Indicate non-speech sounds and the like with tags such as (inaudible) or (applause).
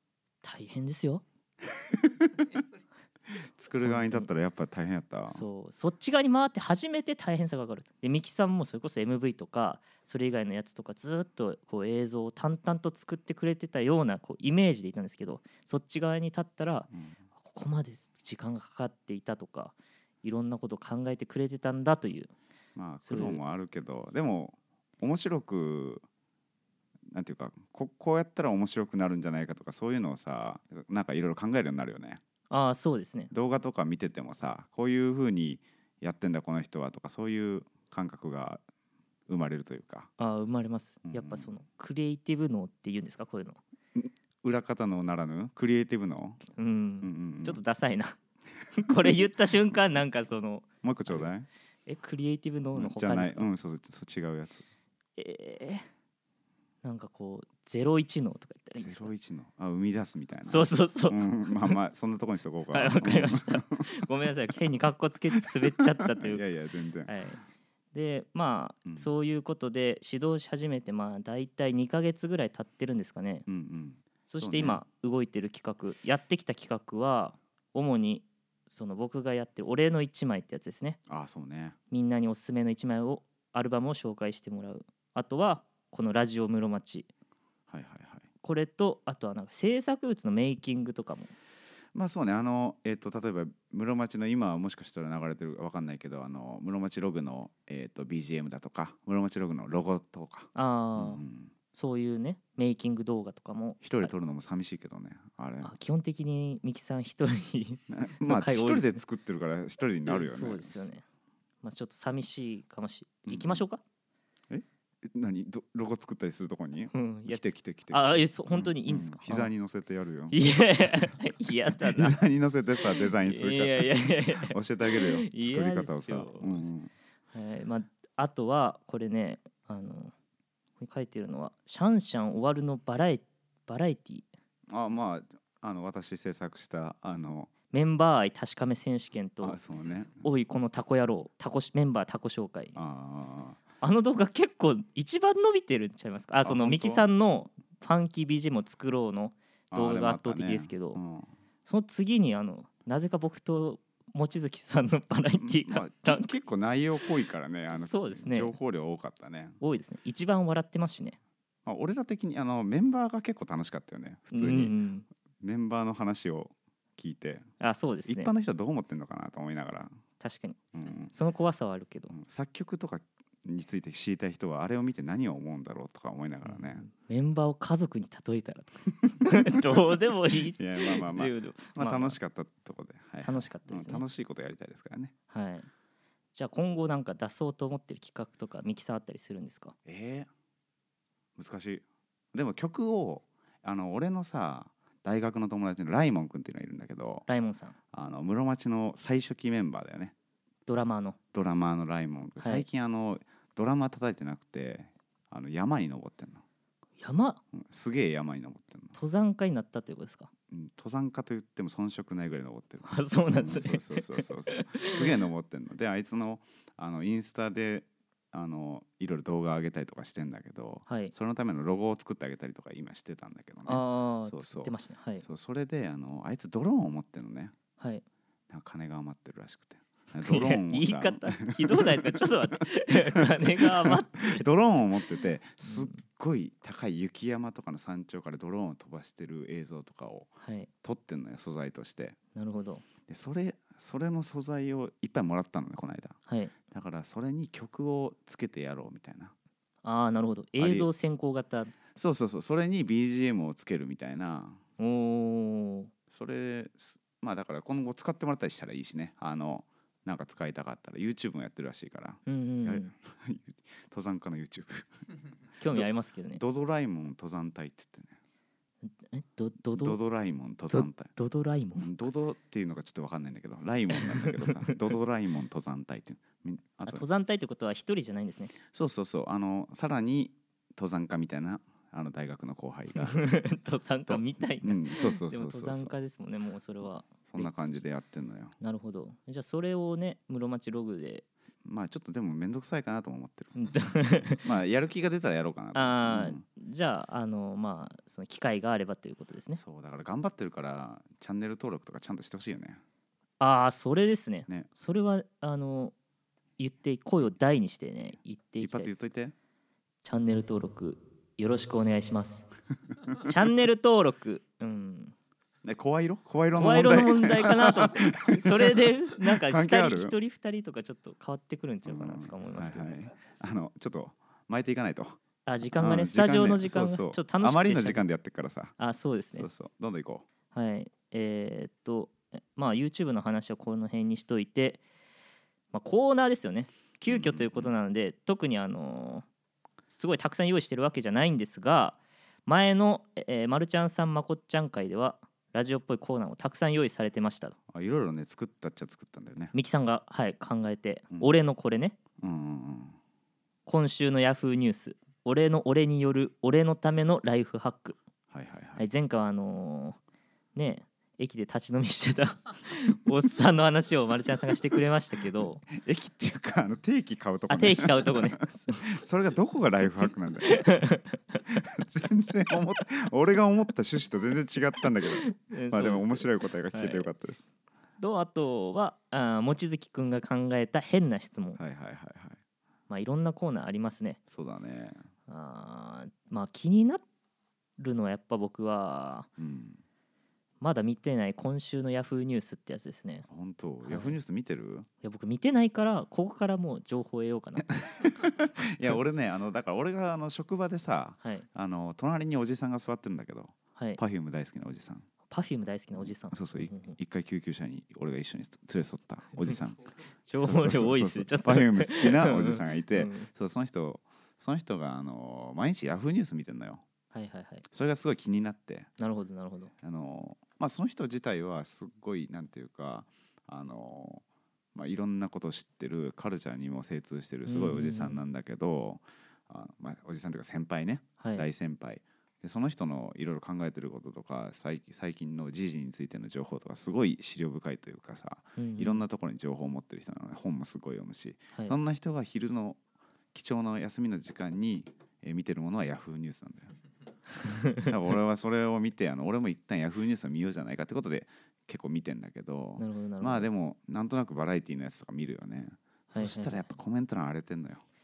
大変ですよ作る側に立ったらやっぱ大変やったそうそっち側に回って初めて大変さが分かるでミキさんもそれこそ MV とかそれ以外のやつとかずっとこう映像を淡々と作ってくれてたようなこうイメージでいたんですけどそっち側に立ったらうんここまで時間がかかっていたとかいろんなことを考えてくれてたんだというまあそ苦れ労もあるけどでも面白くなんていうかここうやったら面白くなるんじゃないかとかそういうのをさなんかいろいろ考えるようになるよねああそうですね動画とか見ててもさこういうふうにやってんだこの人はとかそういう感覚が生まれるというかあー生まれます、うんやっぱそのクリエイティブ脳っていうんですかこういうの裏方のならぬクリエイティブの、うん、うんうんうんちょっとダサいな (laughs) これ言った瞬間なんかそのもう一個ちょうだいえクリエイティブ脳のじゃ他なでいすか、うんそうそう違うやつえーなんかこう「01脳」とか言ったらいいんですか01のあ生み出すみたいなそうそうそう、うん、まあまあそんなとこにしとこうかはいわかりま (laughs) したごめんなさい変に格好つけて滑っちゃったとういんういやいや全然、はい、でまあ、うんそういうことで指導し始めてまあ大体2ヶ月ぐらい経ってるんですかねうんうんそしそうてね今動いてる企画やってきた企画は主にその僕がやってる「お礼の一枚」ってやつですねああそうねみんなにおすすめの一枚をアルバムを紹介してもらうあとはこの「ラジオ室町はいはいはい」これとあとはなんか制作物のメイキングとかもまあそうねあのえっ、と例えば室町の今はもしかしたら流れてるかわかんないけどあの室町ログの、えー、と BGM だとか室町ログのロゴとかあー、うんうんそういうねメイキング動画とかも一人で撮るのも寂しいけどねあれあ基本的にミキさん一人な (laughs) まあ回一多い人ですねで作ってるから一人になるよねそうですよね。まあちょっと寂しいかもしうん行きましょうか。え何どロゴ作ったりするとこにうん、や来て来て来てあえそう本当にいいんですか。う膝に乗せてやるよあ。いやいやだな。膝に乗せてさデザインいするやかいらやいやいや。教えてあげるよ嫌作り方をですさよ、うんうんはいまああとはこれねあのここに書いてるのはシャンシャン終わるのバラエバラエティあまああの私制作したあのメンバー愛確かめ選手権とあ。そ (laughs) うねおいこのタコ野郎タコメンバータコ紹介ああの動画結構一番伸びてるんちゃいますかあその本当ミキさんのファンキー BGM を作ろうのあ動画があれもあったね圧倒的ですけど (laughs) うんその次にあのなぜか僕と望月さんのバラエティーまがあ、け結構内容濃いからねあのそうですね情報量多かったね、多いですね一番笑ってますしねまあ、俺ら的にあのメンバーが結構楽しかったよね普通うんうにんメンバーの話を聞いて、あそうです一ね般の人はどう思ってんのかなと思いながら、確かにうんその怖さはあるけどうん作曲とかについて知りたい人はあれを見て何を思うんだろうとか思いながらね、メンバーを家族に例えたら (laughs) とかどうでもいいっていやまあまあまあいうのまあ楽しかかったとこで、はい楽しかったですうんね、楽しいことやりたいですからねはいじゃあ今後なんか出そうと思ってる企画とかミキさんあったりするんですかえー難しいでも曲をあの俺のさ大学の友達のライモン君っていうのがいるんだけどライモンさんあの室町の最初期メンバーだよねドラマーのドラマーのライモン君はい最近あの、ドラマ叩いてなくてあの山に登ってんの、山うんすげえ山に登ってんの、登山家になったということですかうん、登山家と言っても遜色ないぐらい登ってるあそうなんですうねんそうそうそうそうすげえ登ってんのであいつのあのインスタであのいろいろ動画上げたりとかしてんだけどはいそれのためのロゴを作ってあげたりとか今してたんだけどねああそうそう作ってましたねはいそうそれであのあいつドローンを持ってるのねはいなんか金が余ってるらしくてドローンをい (laughs) や言いさ方ひどないですかちょっと待っ (laughs) て金が余ってドローンを持っててすっごい高い雪山とかの山頂からドローンを飛ばしてる映像とかをはい撮ってんのよ素材としてなるほどでそれそれの素材をいっぱいもらったのねこの間はいだからそれに曲をつけてやろうみたいなああなるほど映像先行型そうそうそうそれに BGM をつけるみたいなおおそれすまあだから今後使ってもらったりしたらいいしねあのなんか使いたかったら YouTube もやってるらしいからうんうんうはいん (laughs) 登山家の YouTube 興味ありますけどねドドライモン登山隊って言ってねえどどドどドライモン登山隊ドドライモンドドっていうのがちょっと分かんないんだけどライモンなんだ (laughs) けどさドドライモン登山隊っていうみああと登山隊ってことは一人じゃないん (laughs) ですねそうそうそうあのさらに登山家みたいなあの大学の後輩 (laughs) が登山家みたいな、うんそうそうでそもうそう登そう山家ですもんねもうそれはそんな感じでやってんのよなるほどじゃあそれをね室町ログ (laughs) でまあちょっとでも面倒くさいかなとも思ってるまあやる気が出たらやろうかなとああ、うんじゃああのまあその機会があればということですねそうだから頑張ってるからチャンネル登録とかちゃんとしてほしいよねああそれですねねそれはあの言って声を大にしてね言ってい一きたい発で言っすといてチャンネル登録よろしくお願いしますチャンネル登録うんね声色声色の声問色の題問題かなと思 (laughs) ってそれでなんか関係ある2人一人二人とかちょっと変わってくるんちゃうかなとか思いますけど、うんはいはいあのちょっと巻いていかないとあ時間がね、うんスタジオの時間がそうちょそっうと楽しくてあまりの時間でやってっからさあそうですねそうそうどんどん行こはいえーっとえまあ YouTube の話はこの辺にしといて、まあ、コーナーですよね急遽ということなので、特にあのーすごいたくさん用意してるわけじゃないんですが前の、えーまるちゃんさんまこっちゃん会ではラジオっぽいコーナーをたくさん用意されてましたうあいろいろね作ったっちゃ作ったんだよねみきさんが、はい、考えて、うん俺のこれねうんうん今週のヤフーニュース俺の俺による俺のためのライフハック、はいはいはい、はい、前回はあのーね駅で立ち飲みして (laughs) たおっさんの話をまるちゃんさんがしてくれましたけど駅っていうかあの定期買うとこ、あね、定期買うとこね (laughs) それがどこがライフハックな (laughs) んだよ全然思っ俺が思った趣旨と全然違ったんだけど (laughs) うんまあでもそう面白い答えが聞けてよかったです、とあとはあー望月くんが考えた変な質問、い、はい、はいはいはいはいまあいろんなコーナーありますねそうだねあーまあ気になるのはやっぱ僕はうんまだ見てない今週のヤフーニュースってやつですね本当、いヤフーニュース見てるいや僕見てないからここからもう情報を得よう (laughs) かない (laughs) や俺ねあのだから俺があの職場でさはいあの隣におじさんが座ってるんだけどはいパフューム大好きなおじさんパフューム大好きなおじさんそうそういんんん一回救急車に俺が一緒に連れ添ったおじ (laughs) さん情報量多いっすねちょっとパフューム好きなおじさんがいて、うん (laughs) そうその人その人があの毎日ヤフーニュース見てんのよはいはいはいそれがすごい気になってなるほどなるほどあのまあその人自体はすっごいなんていうかあのまあいろんなことを知ってるカルチャーにも精通してるすごいおじさんなんだけど、あのまあ、おじさんというか先輩ね、はい大先輩でその人のいろいろ考えてることとか最最近の時事についての情報とかすごい資料深いというかさ、いろんな、なところに情報を持ってる人なので本もすごい読むし、はいそんな人が昼の貴重な休みの時間に、えー見てるものはヤフーニュースなんだよ。 (laughs) だから俺はそれを見てあの俺も一旦ヤフーニュースを見ようじゃないかってことで結構見てんだけどなるほどなるほどまあでももなんとなくバラエティのやつとか見るよはね、いはいはいそしたらやっぱコメント欄荒れてんのよ